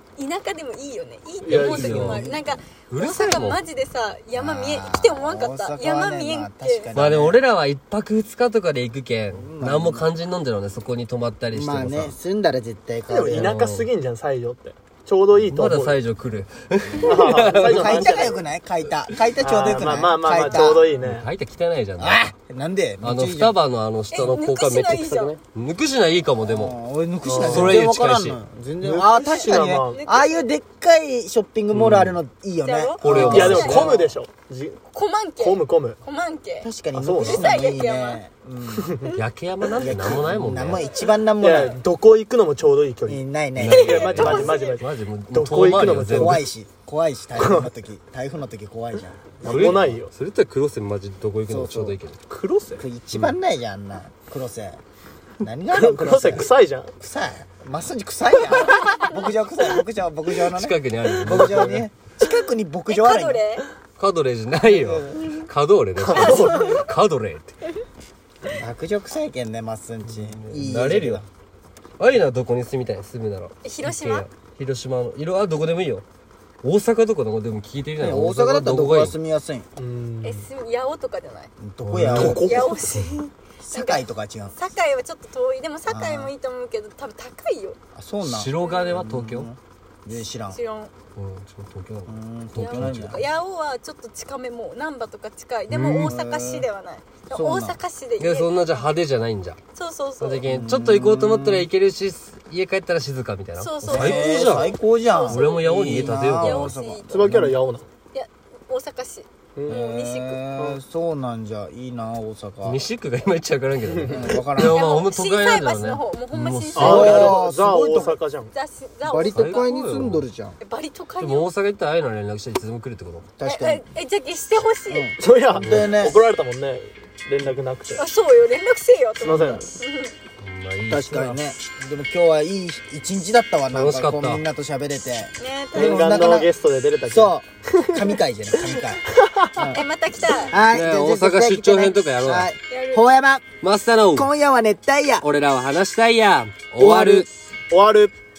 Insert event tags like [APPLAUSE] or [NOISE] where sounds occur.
田舎でもいいよねいいって思う時もあいやいいるよなんかうるさい大も阪んマジでさ山見えあー来て思わんかっ大た阪はね山見えんっまあ確かてにまあでも俺らは1泊2日とかで行くけん何も肝心なんだろうねそこに泊まったりしてまあもさね住んだら絶対変でわもるよ田舎すぎんじゃん西条ってちょうどいいとま思だう西条来るああ西条の書い話ただがよくない書いた書いたちょうどよくないああまあまあまあまあ書いたちょうどいいね入った汚いじゃんあなんであめっの、ちゃい双いじゃん葉のあの下の交換めっちゃ臭くない抜くしないいかも、でも。あー俺抜くしなあいーそれより近いし全然わからんのよ全抜く然しあなあ確かにねまあああいうでっかいショッピングモールあるのいいよねじゃあこれをいやでもそう混むでしょじこまんけ混む混むこまんけ確かにあそ抜うくしないのいい小さいね焼け山なんてなんもないもんね。何も一番なんいもないやどこ行くのもちょうどいい距離いいないないやマジマジマジマジマジもう、どこ行くの遠回りよも全部怖いし怖いし台風の時 [LAUGHS] 台風の時怖いじゃんなんもないよそれ言ったら黒瀬マジどこ行くのもちょうどいいけど。黒瀬これ一番ないじゃんあんな黒瀬何がある [LAUGHS] の黒瀬臭いじゃん臭いマッサージ臭いやん [LAUGHS] 牧場臭い牧場牧場のね近くにあるよ牧場 [LAUGHS] に近くに牧場あカるんドやレカドレーじゃないよ。カドーレでしょ。カドレーって。牧場臭いけんねマッスンちいいなれるよアイナはどこに住みたい住むなら広一軒島家広島の色はどこでもいいよ大阪とかでもでも聞いてみいたいやな大阪だったらどこがいがい住みやすいんうんえす八尾とかじゃないどこやどこ八尾市堺とか違う堺はちょっと遠いでも堺もいいと思うけど多分高いよあそうなん白金は東京うん全然知らん知らんちょっと東京なのうかーん東京八なん尾じとゃかない八尾はちょっと近めもう難波とか近いでも大阪市ではない大そうなん阪市でいやそんなじゃは派手じゃないんじゃそうそうそそううだけんちょっと行こうと思ったら行けるし家帰ったら静かみたいなそうそう最高じえー最ゃ高じゃんん俺も八尾に家建てよういいかなな八あ尾市い椿原八尾なや大阪市うんもう西区えーそうなんじゃいいな大阪西区がいまいちわからんけどねうんわからでんもまあほんと都震会なん災だろう橋ねの方もうほんま震あー災ああれあれすザごい大とこ阪じゃんザシザバリ大阪都会に住んどるじゃんえバリ都会でよも大阪行ったらアイナに連絡していつでも来るってこと確かえにええじゃけしてほしいそういやだよね怒られたもんね連絡なくてあそうよ連絡せえよすとい思まってせんまあいい確かにねでも今日はいい一日だったわなん楽しかかこったうみんなと喋れてねえ念願のゲストで出れたけどそう神回じゃない神回えまた来たいはいねじゃあ大阪出張編とかやろうはいやるほうやまマスターの今夜は熱帯夜俺らは話したいや終わる終わる